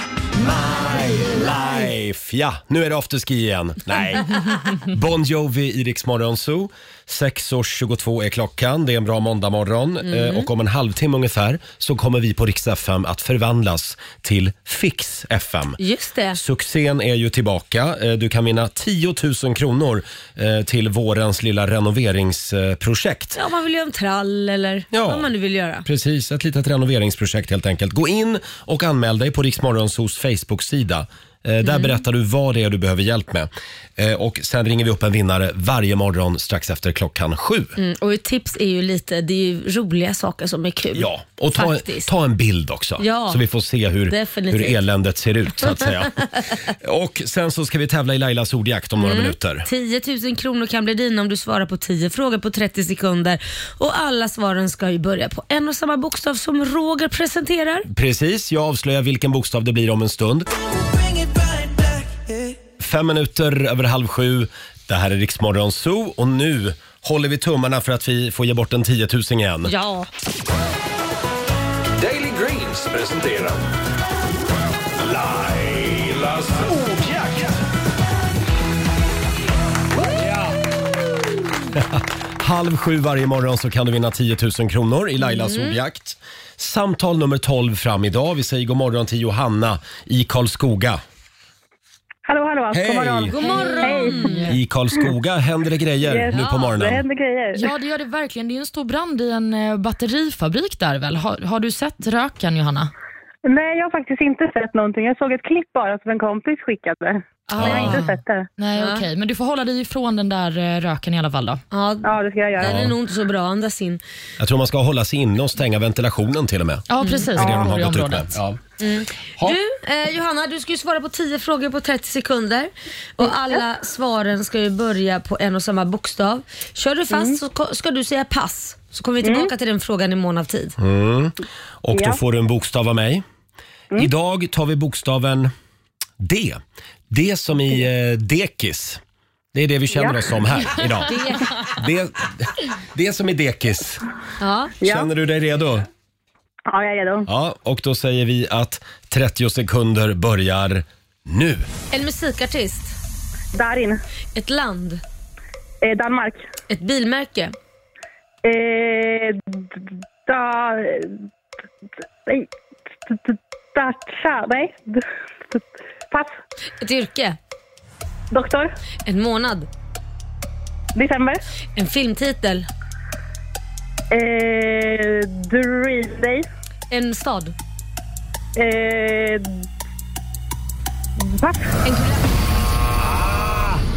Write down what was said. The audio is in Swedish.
Life, ja. Nu är det afterski igen. Nej. Bon Jovi i Rix Morgon Zoo. 6.22 är klockan. Det är en bra måndagmorgon. Eh, Och om en halvtimme ungefär så kommer vi på Rix FM att förvandlas till Fix FM. Just det. Succén är ju tillbaka. Eh, Du kan vinna 10 000 kronor eh, till vårens lilla renoveringsprojekt. Ja, om man vill göra en trall eller Ja. vad man nu vill göra. Precis, ett litet renoveringsprojekt helt enkelt. Gå in och anmäl dig på Riksmorgonsos Facebook-sida. Eh, där Mm. berättar du vad det är du behöver hjälp med. Eh, och sen ringer vi upp en vinnare varje morgon strax efter klockan sju. Mm, och ett tips är ju lite, det är ju roliga saker som är kul. Ja, och ta, Faktiskt. ta en bild också Ja. så vi får se hur, Definitivt. hur eländet ser ut så att säga. och sen så ska vi tävla i Lailas ordjakt om några minuter. 10 000 Mm. kronor kan bli dina om du svarar på 10 frågor på 30 sekunder. Och alla svaren ska ju börja på en och samma bokstav som Roger presenterar. Precis, jag avslöjar vilken bokstav det blir om en stund. Fem minuter över halv sju. Det här är Riksmorgon Zoo och nu håller vi tummarna för att vi får ge bort en tiotusing igen. Ja. Daily Greens presenterar Lailas ordjakt. Halv sju varje morgon så kan du vinna 10 000 kronor i Lailas ordjakt. Samtal nummer 12 fram idag. Vi säger god morgon till Johanna i Karlskoga. Hallå, hallå. Hej! God morgon. Alltså, Mm. God morgon! I Karlskoga händer det grejer Yes. nu på Det morgonen. händer grejer. Ja, det gör det verkligen. Det är ju en stor brand i en eh, batterifabrik där väl? Har, har du sett röken, Johanna? Nej, jag har faktiskt inte sett någonting. Jag såg ett klipp bara som en kompis skickade. Ah. Men jag har inte sett det. Nej, okej. Men du får hålla dig ifrån den där eh, röken i alla fall då. Ja, Ja, det ska jag den göra. är nog inte så bra. Andas in. Jag tror man ska hålla sig inne och stänga ventilationen till och med. Ja, precis. Det är det de I har gått ut med. området. Ja. Mm. Du, eh, Johanna, du ska ju svara på 10 frågor på 30 sekunder. Mm. Och alla svaren ska ju börja på en och samma bokstav. Kör du fast Mm. så ko- ska du säga pass. Så kommer vi tillbaka till den frågan i mån av tid. Och då Ja. får du en bokstav av mig. Idag tar vi bokstaven D. D som i eh, dekis. Det är det vi känner oss som här idag. Det, det som i dekis. Ja. Känner du dig redo? Ja, jag är redo. Ja, och då säger vi att 30 sekunder börjar nu. En musikartist, Darin. ett land, Eh, Danmark. ett bilmärke, Eh, d- da... d- Nej. D- d- Dacia. Nej. D- d- Pass. ett yrke, Doktor. en månad, December. en filmtitel, Eh, Dream Day. en stad, Eh, pass. Ah.